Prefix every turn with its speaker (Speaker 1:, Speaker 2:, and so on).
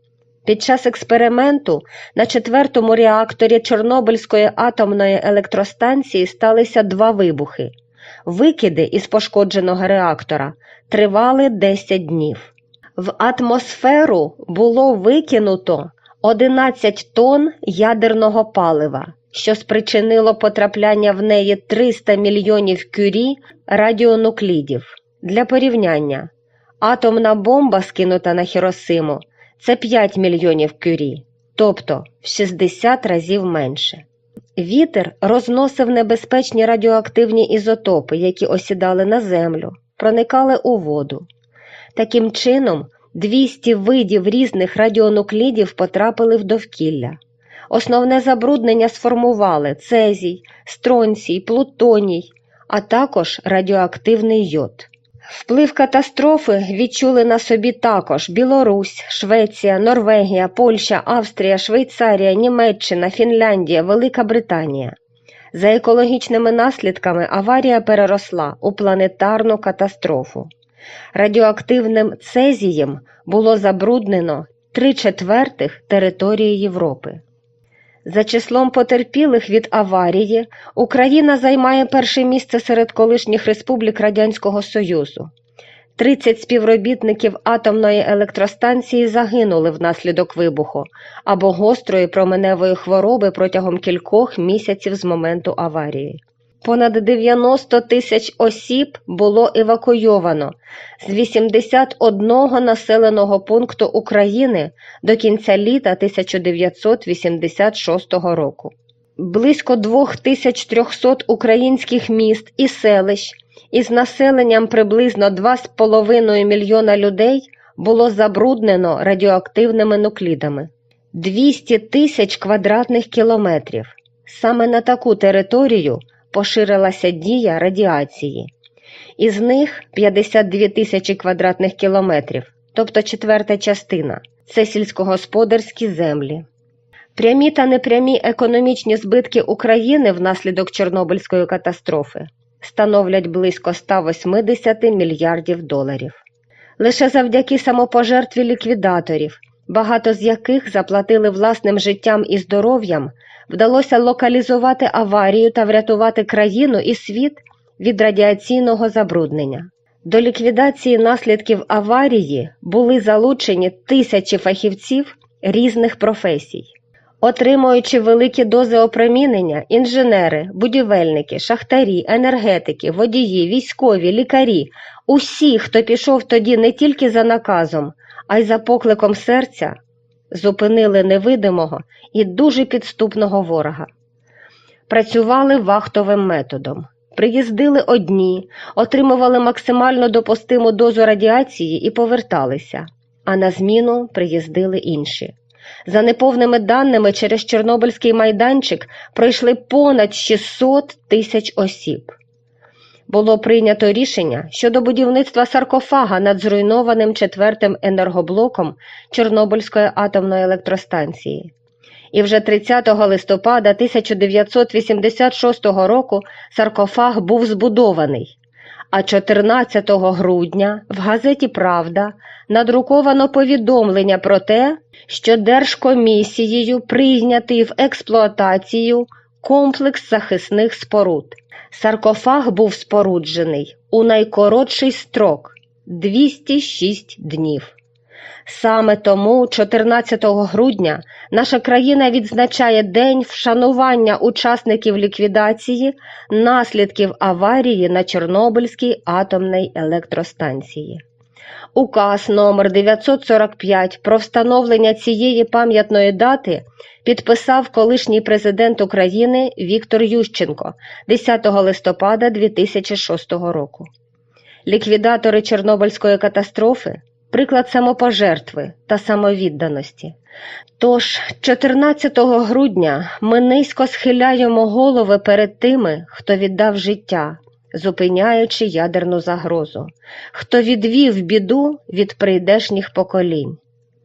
Speaker 1: Під час експерименту на четвертому реакторі Чорнобильської атомної електростанції сталися два вибухи. Викиди із пошкодженого реактора тривали 10 днів. В атмосферу було викинуто 11 тонн ядерного палива, що спричинило потрапляння в неї 300 мільйонів кюрі радіонуклідів. Для порівняння, атомна бомба, скинута на Хіросиму, це 5 мільйонів кюрі, тобто в 60 разів менше. Вітер розносив небезпечні радіоактивні ізотопи, які осідали на землю, проникали у воду. Таким чином, 200 видів різних радіонуклідів потрапили в довкілля. Основне забруднення сформували цезій, стронцій, плутоній, а також радіоактивний йод. Вплив катастрофи відчули на собі також Білорусь, Швеція, Норвегія, Польща, Австрія, Швейцарія, Німеччина, Фінляндія, Велика Британія. За екологічними наслідками аварія переросла у планетарну катастрофу. Радіоактивним цезієм було забруднено три четвертих території Європи. За числом потерпілих від аварії Україна займає перше місце серед колишніх республік Радянського Союзу. 30 співробітників атомної електростанції загинули внаслідок вибуху або гострої променевої хвороби протягом кількох місяців з моменту аварії. Понад 90 тисяч осіб було евакуйовано з 81 населеного пункту України до кінця літа 1986 року. Близько 2300 українських міст і селищ із населенням приблизно 2,5 мільйона людей було забруднено радіоактивними нуклідами. 200 тисяч квадратних кілометрів. Саме на таку територію поширилася дія радіації. Із них 52 тисячі квадратних кілометрів, тобто четверта частина це сільськогосподарські землі. Прямі та непрямі економічні збитки України внаслідок Чорнобильської катастрофи становлять близько 180 мільярдів доларів. Лише завдяки самопожертві ліквідаторів, багато з яких заплатили власним життям і здоров'ям, вдалося локалізувати аварію та врятувати країну і світ від радіаційного забруднення. До ліквідації наслідків аварії були залучені тисячі фахівців різних професій. Отримуючи великі дози опромінення, інженери, будівельники, шахтарі, енергетики, водії, військові, лікарі, усі, хто пішов тоді не тільки за наказом, а й за покликом серця, зупинили невидимого і дуже підступного ворога. Працювали вахтовим методом. Приїздили одні, отримували максимально допустиму дозу радіації і поверталися, а на зміну приїздили інші. За неповними даними, через Чорнобильський майданчик пройшли понад 600 тисяч осіб. Було прийнято рішення щодо будівництва саркофага над зруйнованим четвертим енергоблоком Чорнобильської атомної електростанції. І вже 30 листопада 1986 року саркофаг був збудований, а 14 грудня в газеті Правда надруковано повідомлення про те, що Держкомісією прийнятий в експлуатацію комплекс захисних споруд. Саркофаг був споруджений у найкоротший строк 206 днів. Саме тому 14 грудня наша країна відзначає День вшанування учасників ліквідації наслідків аварії на Чорнобильській атомній електростанції. Указ номер 945 про встановлення цієї пам'ятної дати підписав колишній президент України Віктор Ющенко 10 листопада 2006 року. Ліквідатори Чорнобильської катастрофи приклад самопожертви та самовідданості. Тож, 14 грудня ми низько схиляємо голови перед тими, хто віддав життя, зупиняючи ядерну загрозу, хто відвів біду від прийдешніх поколінь.